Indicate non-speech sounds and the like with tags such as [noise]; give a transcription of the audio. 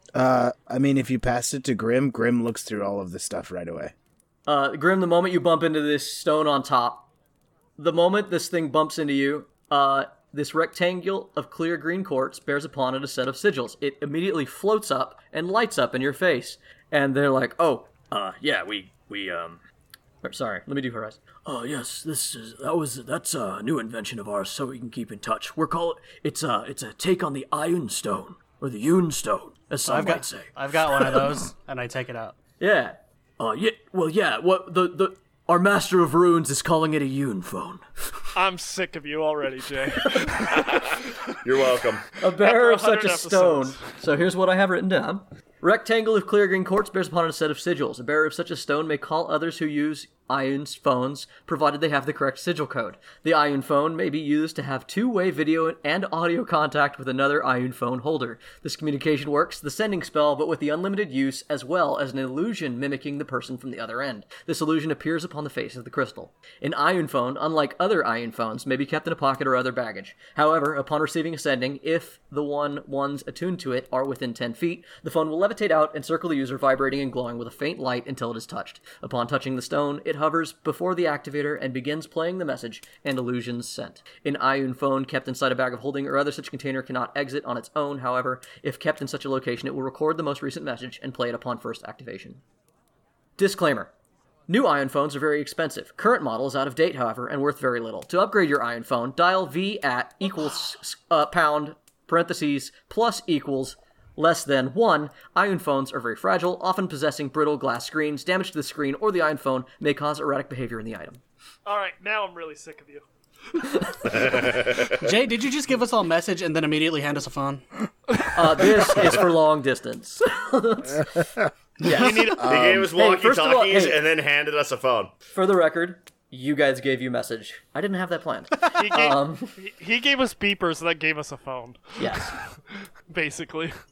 Uh, I mean, if you pass it to Grim, Grim looks through all of this stuff right away. Uh, Grim, the moment you bump into this stone on top, the moment this thing bumps into you, uh, this rectangle of clear green quartz bears upon it a set of sigils. It immediately floats up and lights up in your face, and they're like, "Oh, uh, yeah, we we um." or, Sorry, let me do Horizon. Oh yes, this is that was that's a new invention of ours, so we can keep in touch. We're call it's a it's a take on the Iron Stone or the Yun Stone, as some I've got, [laughs] I've got one of those, and I take it out. yeah. Oh, yeah. Well, yeah. What the the our master of runes is calling it a Yoon phone. I'm sick of you already, [laughs] Jay. You're welcome. A bearer of such 100 a stone. episodes. So here's what I have written down. Rectangle of clear green quartz bears upon it a set of sigils. A bearer of such a stone may call others who use ION's phones, provided they have the correct sigil code. The ION phone may be used to have two way video and audio contact with another ION phone holder. This communication works the sending spell, but with the unlimited use, as well as an illusion mimicking the person from the other end. This illusion appears upon the face of the crystal. An ION phone, unlike other ION phones, may be kept in a pocket or other baggage. However, upon receiving a sending, if the one ones attuned to it are within 10 feet, the phone will levitate out and circle the user, vibrating and glowing with a faint light until it is touched. Upon touching the stone, it hovers before the activator and begins playing the message and illusions sent. An ION phone kept inside a bag of holding or other such container cannot exit on its own, however, if kept in such a location, it will record the most recent message and play it upon first activation. Disclaimer. New ion phones are very expensive. Current model is out of date, however, and worth very little. To upgrade your ion phone, dial V at equals s- uh, pound parentheses plus equals less than one. Ion phones are very fragile, often possessing brittle glass screens. Damage to the screen or the ion phone may cause erratic behavior in the item. All right, now I'm really sick of you. Jay, did you just give us all a message and then immediately hand us a phone? Uh, this is for long distance. yes. [laughs] He gave us walkie first of all- talkies Um, hey. and then handed us a phone. for the record, you guys gave you message. I didn't have that planned. He gave, Um. he, he gave us beepers that gave us a phone, Yes. basically. [laughs]